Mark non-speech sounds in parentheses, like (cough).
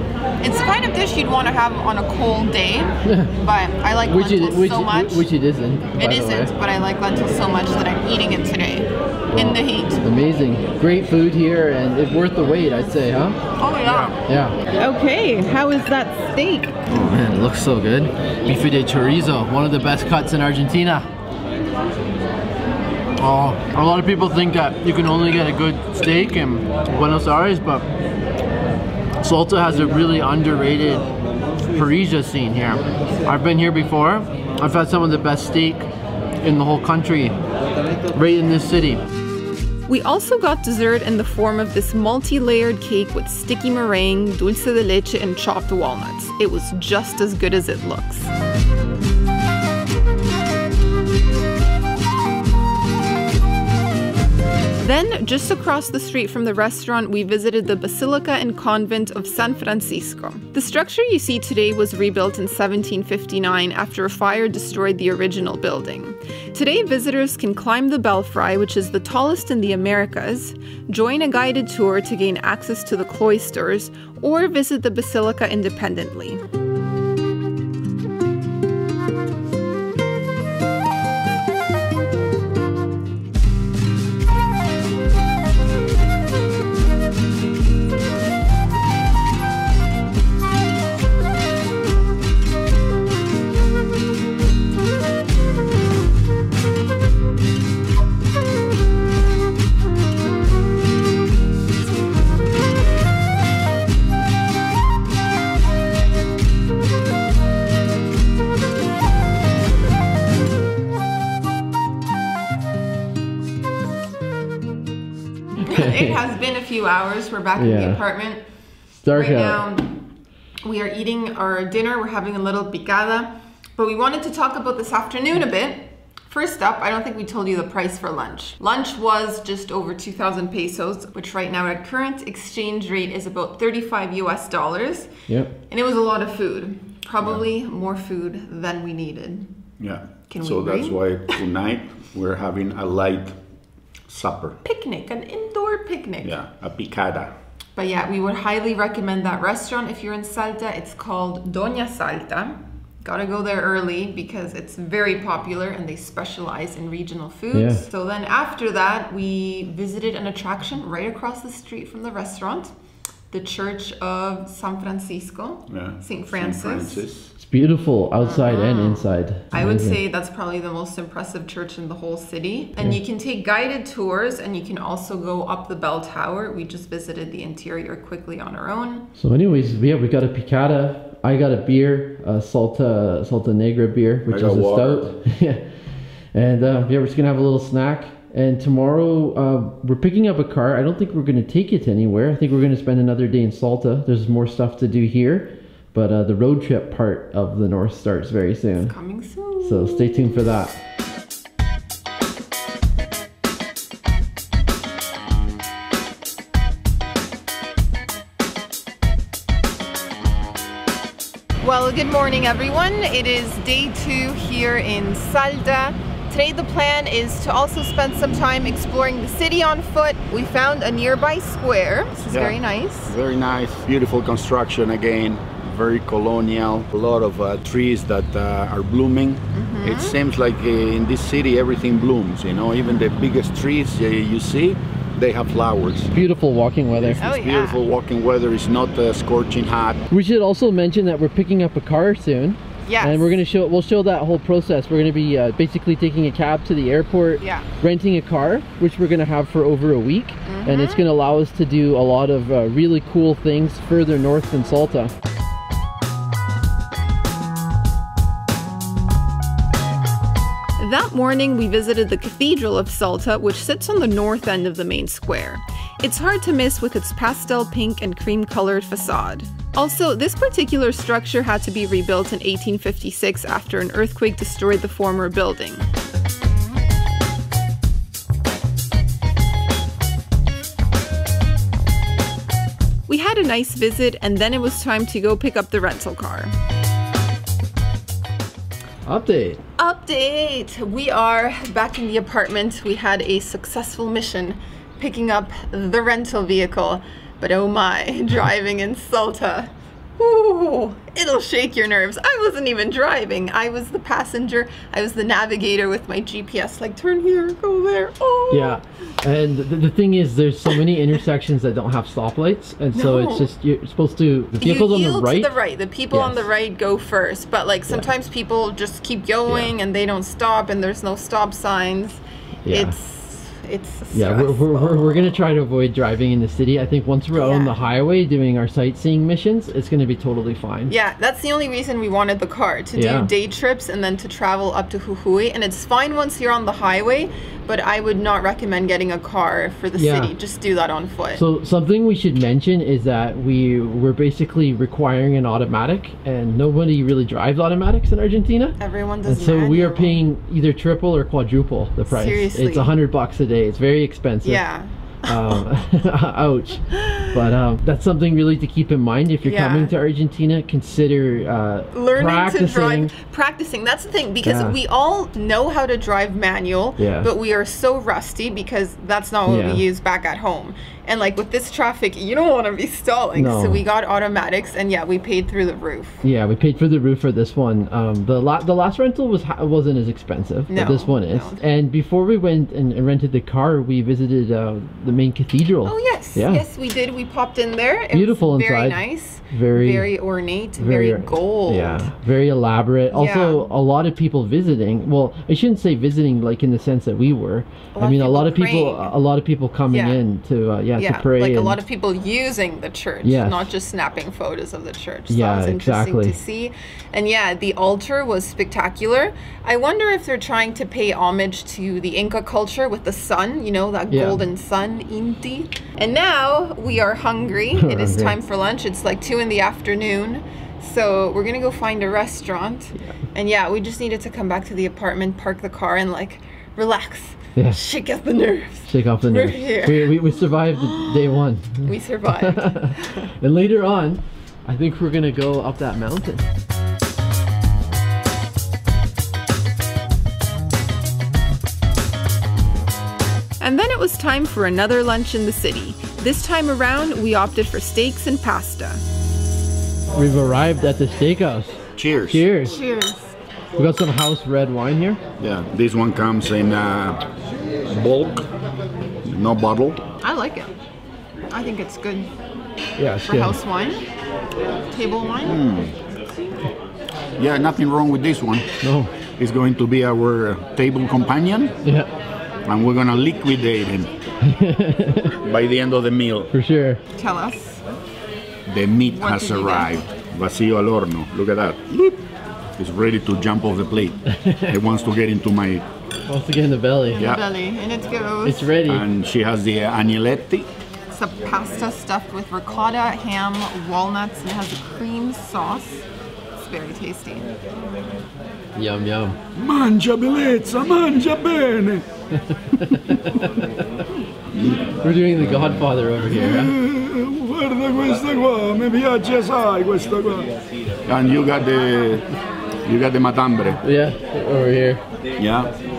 It's the kind of dish you'd want to have on a cold day, (laughs) but I like Which it, lentils which, so much. which it isn't. by it the isn't, way. but I like lentils so much that I'm eating it today in the heat. Amazing. Great food here and it's worth the wait, I'd say, huh? Oh yeah. Yeah. Okay, how is that steak? Oh man, it looks so good. Bife de chorizo, one of the best cuts in Argentina. Oh, a lot of people think that you can only get a good steak in Buenos Aires, but Salta has a really underrated parrilla scene here. I've been here before. I've had some of the best steak in the whole country, right in this city. We also got dessert in the form of this multi-layered cake with sticky meringue, dulce de leche, and chopped walnuts. It was just as good as it looks. Then, just across the street from the restaurant, we visited the Basilica and Convent of San Francisco. The structure you see today was rebuilt in 1759 after a fire destroyed the original building. Today, visitors can climb the belfry, which is the tallest in the Americas, join a guided tour to gain access to the cloisters, or visit the basilica independently. Hours. We're back in the apartment. Dark right out. now, we are eating our dinner. We're having a little picada. But we wanted to talk about this afternoon a bit. First up, I don't think we told you the price for lunch. Lunch was just over 2,000 pesos, which right now at current exchange rate is about 35 US dollars. Yep. And it was a lot of food. Probably more food than we needed. Yeah. Can we so that's why tonight we're having a light supper. Picnic, an indoor picnic. Yeah, a picada. But yeah, we would highly recommend that restaurant if you're in Salta. It's called Doña Salta. Gotta go there early because it's very popular and they specialize in regional foods. Yeah. So then after that, we visited an attraction right across the street from the restaurant, the Church of San Francisco, Yeah. St. Francis. It's beautiful outside and inside. It's I would say that's probably the most impressive church in the whole city. And you can take guided tours and you can also go up the bell tower. We just visited the interior quickly on our own. So, anyways, yeah, we got a picada. I got a beer, a Salta Salta Negra beer, which is a water. stout. (laughs) yeah, and uh, yeah, we're just gonna have a little snack. And tomorrow uh, we're picking up a car. I don't think we're gonna take it anywhere. I think we're gonna spend another day in Salta. There's more stuff to do here, but uh, the road trip part of the north starts very soon. Coming soon. So stay tuned for that. Well, good morning, everyone. It is day two here in Salta. Today, the plan is to also spend some time exploring the city on foot. We found a nearby square. This is Yeah. very nice. Very nice, beautiful construction again, very colonial. A lot of uh, trees that uh, are blooming. Mm-hmm. It seems like uh, in this city everything blooms. You know, even the biggest trees uh, you see, they have flowers. Beautiful walking weather. Oh, It's yeah. beautiful walking weather. It's not uh, scorching hot. We should also mention that we're picking up a car soon. Yes. And we're gonna show we'll show that whole process. We're gonna be uh, basically taking a cab to the airport, Yeah. renting a car, which we're gonna have for over a week, and Mm-hmm. it's gonna allow us to do a lot of uh, really cool things further north than Salta. That morning, we visited the Cathedral of Salta, which sits on the north end of the main square. It's hard to miss with its pastel pink and cream colored facade. Also, this particular structure had to be rebuilt in 1856 after an earthquake destroyed the former building. We had a nice visit, and then it was time to go pick up the rental car. Update. Update! We are back in the apartment. We had a successful mission picking up the rental vehicle. But oh my, (laughs) driving in Salta. Ooh, it'll shake your nerves. I wasn't even driving. I was the passenger. I was the navigator with my GPS, like turn here, go there. Oh. Yeah, and the, the thing is, there's so many intersections that don't have stoplights, and so it's just you're supposed to. The vehicles on the right. the right. The people on the right go first, but like sometimes people just keep going and they don't stop, and there's no stop signs. Yeah. It's it's Yeah, we're, we're, we're, we're gonna try to avoid driving in the city. I think once we're out on the highway doing our sightseeing missions, it's gonna be totally fine. Yeah, that's the only reason we wanted the car to Yeah. do day trips and then to travel up to Jujuy. And it's fine once you're on the highway, but I would not recommend getting a car for the Yeah. city. Just do that on foot. So something we should mention is that we we're basically requiring an automatic, and nobody really drives automatics in Argentina. Everyone does And so we are paying either triple or quadruple the price. Seriously. It's a hundred bucks a day. It's very expensive. Yeah. Um, (laughs) ouch. But um, that's something really to keep in mind if you're Yeah. coming to Argentina. Consider uh, learning practicing. to drive practicing that's the thing because Yeah. we all know how to drive manual Yeah. but we are so rusty because that's not what we use back at home and like with this traffic you don't want to be stalling No. so we got automatics and yeah we paid through the roof Yeah, we paid for the roof for this one. Um, the la- the last rental was wasn't as expensive, No, but this one is. no. And before we went and, and rented the car, we visited uh, the main cathedral. oh yes Yeah. yes we did we popped in there it Beautiful was very inside. nice Very- very ornate very, gold Yeah, very elaborate. Also, Yeah. a lot of people visiting. Well, I shouldn't say visiting like in the sense that we were. I mean, a lot of people a lot of people coming Yeah. in to uh, yeah yeah, like a lot of people using the church, Yes. not just snapping photos of the church. So Yeah, that was interesting exactly. to see. And yeah, the altar was spectacular. I wonder if they're trying to pay homage to the Inca culture with the sun, you know, that Yeah. golden sun, Inti. And now we are hungry. (laughs) it is time for lunch. It's like two in the afternoon. So we're gonna go find a restaurant. And yeah, we just needed to come back to the apartment, park the car, and like relax. Yeah. Shake out the nerves. Shake off the We're nerves. here. We, we, we survived day one. We survived. (laughs) and later on, I think we're gonna go up that mountain. And then it was time for another lunch in the city. This time around, we opted for steaks and pasta. We've arrived at the steakhouse. Cheers. Cheers. Cheers. We got some house red wine here. Yeah, this one comes in uh, bulk, no bottle. I like it. I think it's good Yeah, it's for good. house wine, table wine. Yeah, nothing wrong with this one. No. It's going to be our uh, table companion, Yeah, and we're gonna liquidate him (laughs) by the end of the meal. for sure. Tell us. The meat What has did you get? arrived. Vacío al horno. Look at that. Bloop. It's ready to jump off the plate. it wants to get into my. Once again, the belly. Yeah. Belly, and it goes. It's ready. And she has the agnelletti. It's a pasta stuffed with ricotta, ham, walnuts, and it has a cream sauce. It's very tasty. Yum yum. Mangia bellezza, mangia bene. (laughs) We're doing the Godfather over here. Huh? (laughs) Guarda questa qua, mi piace assai questa qua. And you got the you got the matambre, Yeah, over here. yeah,